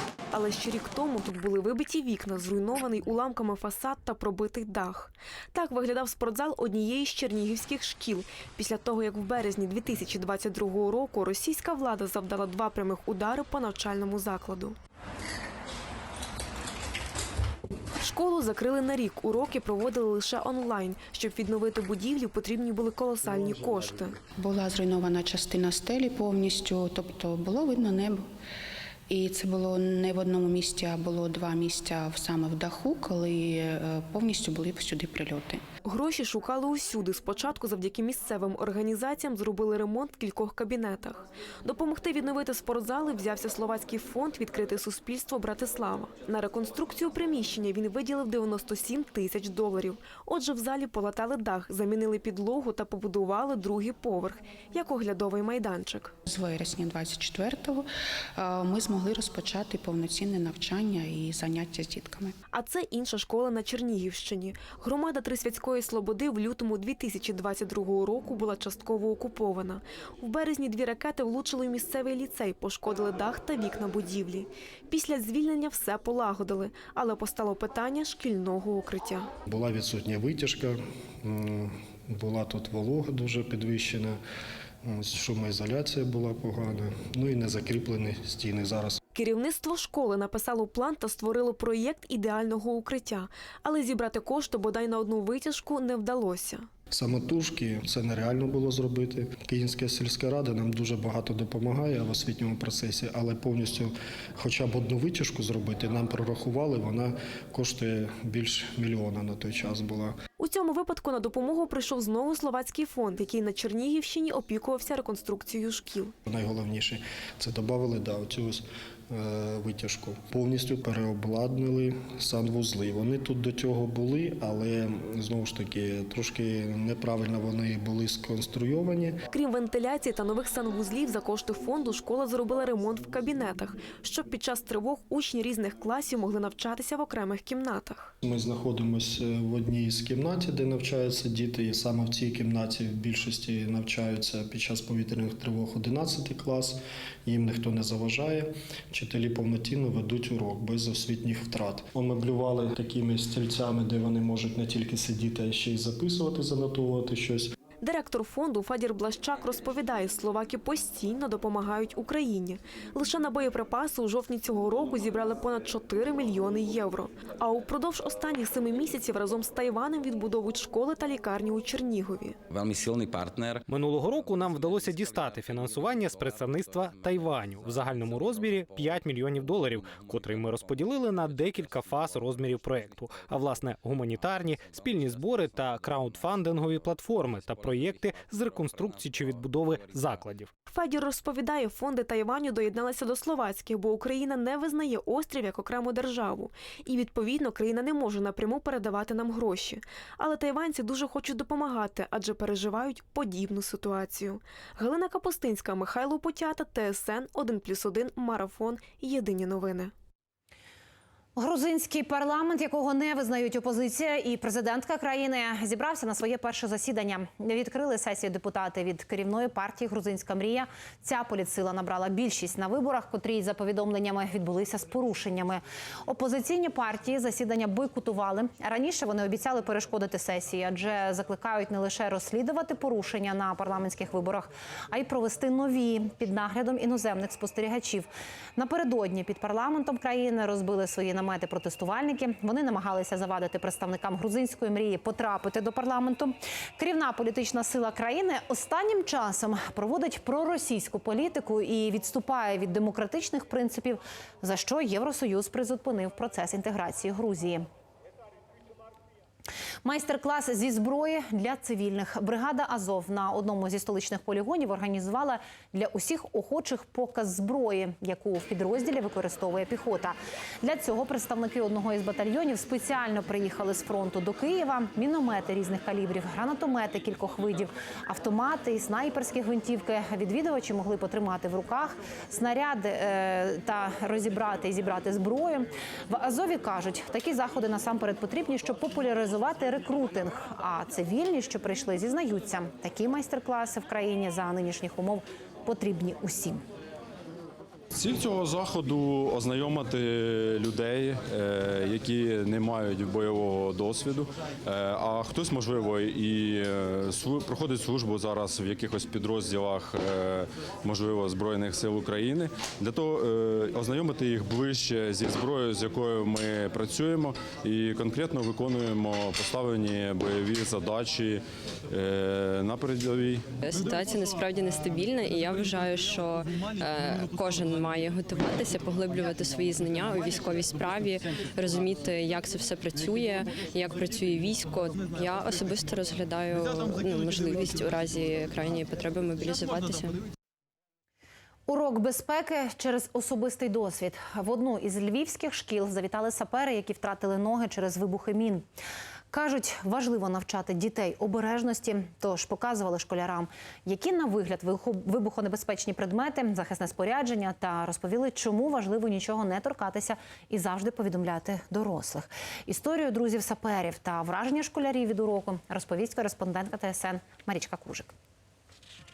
Але ще рік тому тут були вибиті вікна, зруйнований уламками фасад та пробитий дах. Так виглядав спортзал однієї з чернігівських шкіл після того, як в березні 2022 року російська влада завдала два прямих удари по навчальному закладу. Школу закрили на рік. Уроки проводили лише онлайн. Щоб відновити будівлю, потрібні були колосальні кошти. Була зруйнована частина стелі повністю, тобто було видно небо. І це було не в одному місці, а було два місця саме в даху, коли е, повністю були сюди прильоти. Гроші шукали усюди. Спочатку завдяки місцевим організаціям зробили ремонт в кількох кабінетах. Допомогти відновити спортзали взявся словацький фонд Відкрите суспільство Братислава. На реконструкцію приміщення він виділив 97 тисяч доларів. Отже, в залі полатали дах, замінили підлогу та побудували другий поверх як оглядовий майданчик. З вересня 24-го е, ми змогли розпочати повноцінне навчання і заняття з дітками. А це інша школа на Чернігівщині. Громада Трисвятської Слободи в лютому 2022 року була частково окупована. В березні дві ракети влучили в місцевий ліцей, пошкодили дах та вікна будівлі. Після звільнення все полагодили, але постало питання шкільного укриття. Була відсутня витяжка, була тут волога дуже підвищена, шумоізоляція була погана, ну і не закріплені стіни зараз. Керівництво школи написало план та створило проєкт ідеального укриття, але зібрати кошти бодай на одну витяжку не вдалося. Самотужки це нереально було зробити. Київська сільська рада нам дуже багато допомагає в освітньому процесі, але повністю хоча б одну витяжку зробити нам прорахували. Вона коштує більш мільйона на той час була. У цьому випадку на допомогу прийшов знову словацький фонд, який на Чернігівщині опікувався реконструкцією шкіл. Найголовніше це додали да, оцю витяжку. Повністю переобладнали санвузли. Вони тут до цього були, але знову ж таки трошки неправильно вони були сконструйовані. Крім вентиляції та нових санвузлів, за кошти фонду школа зробила ремонт в кабінетах, щоб під час тривог учні різних класів могли навчатися в окремих кімнатах. Ми знаходимося в одній з кімнаті, де навчаються діти, і саме в цій кімнаті в більшості навчаються під час повітряних тривог 11 клас. Їм ніхто не заважає. Вчителі повноцінно ведуть урок без освітніх втрат. Омеблювали такими стільцями, де вони можуть не тільки сидіти, а ще й записувати, занотовувати щось. Директор фонду Фадір Блащак розповідає, словаки постійно допомагають Україні. Лише на боєприпаси у жовтні цього року зібрали понад 4 мільйони євро. А упродовж останніх семи місяців разом з Тайванем відбудовують школи та лікарні у Чернігові. Veľmi silný partner. Минулого року нам вдалося дістати фінансування з представництва Тайваню в загальному розмірі 5 мільйонів доларів, котрий ми розподілили на декілька фаз розмірів проекту. А власне гуманітарні, спільні збори та краудфандингові платформи та проєкти з реконструкції чи відбудови закладів. Федір розповідає, фонди Тайваню доєдналися до словацьких, бо Україна не визнає острів як окрему державу, і відповідно країна не може напряму передавати нам гроші. Але тайванці дуже хочуть допомагати, адже переживають подібну ситуацію. Галина Капустинська, Михайло Потята, ТСН 1+,1, Марафон. Єдині новини. Грузинський парламент, якого не визнають опозиція, і президентка країни зібрався на своє перше засідання. Відкрили сесію депутати від керівної партії Грузинська мрія. Ця політсила набрала більшість на виборах, котрі за повідомленнями відбулися з порушеннями. Опозиційні партії засідання бойкотували. Раніше вони обіцяли перешкодити сесії, адже закликають не лише розслідувати порушення на парламентських виборах, а й провести нові під наглядом іноземних спостерігачів. Напередодні під парламентом країни розбили свої намети протестувальники. Вони намагалися завадити представникам грузинської мрії потрапити до парламенту. Керівна політична сила країни останнім часом проводить проросійську політику і відступає від демократичних принципів, за що Євросоюз призупинив процес інтеграції Грузії. Майстер-клас зі зброї для цивільних. Бригада Азов на одному зі столичних полігонів організувала для усіх охочих показ зброї, яку в підрозділі використовує піхота. Для цього представники одного із батальйонів спеціально приїхали з фронту до Києва. Міномети різних калібрів, гранатомети кількох видів, автомати і снайперські гвинтівки. Відвідувачі могли потримати в руках снаряди е, та розібрати і зібрати зброю. В Азові кажуть, такі заходи насамперед потрібні, щоб популяризувати рекрутинг. А цивільні, що прийшли, зізнаються, такі майстер-класи в країні за нинішніх умов потрібні усім. Ціль цього заходу ознайомити людей, е, які не мають бойового досвіду. Е, А хтось, можливо, і е, проходить службу зараз в якихось підрозділах, можливо, Збройних сил України, для того ознайомити їх ближче зі зброєю, з якою ми працюємо, і конкретно виконуємо поставлені бойові задачі на передовій. Ситуація насправді нестабільна, і я вважаю, що кожен має готуватися, поглиблювати свої знання у військовій справі, розуміти, як це все працює, як працює військо. Я особисто розглядаю ну, можливість у разі крайньої потреби мобілізуватися. Урок безпеки через особистий досвід. В одну із львівських шкіл завітали сапери, які втратили ноги через вибухи мін. Кажуть, важливо навчати дітей обережності, тож показували школярам, які на вигляд вибухонебезпечні предмети, захисне спорядження та розповіли, чому важливо нічого не торкатися і завжди повідомляти дорослих. Історію друзів саперів та враження школярів від уроку розповість кореспондентка ТСН Марічка Кужик.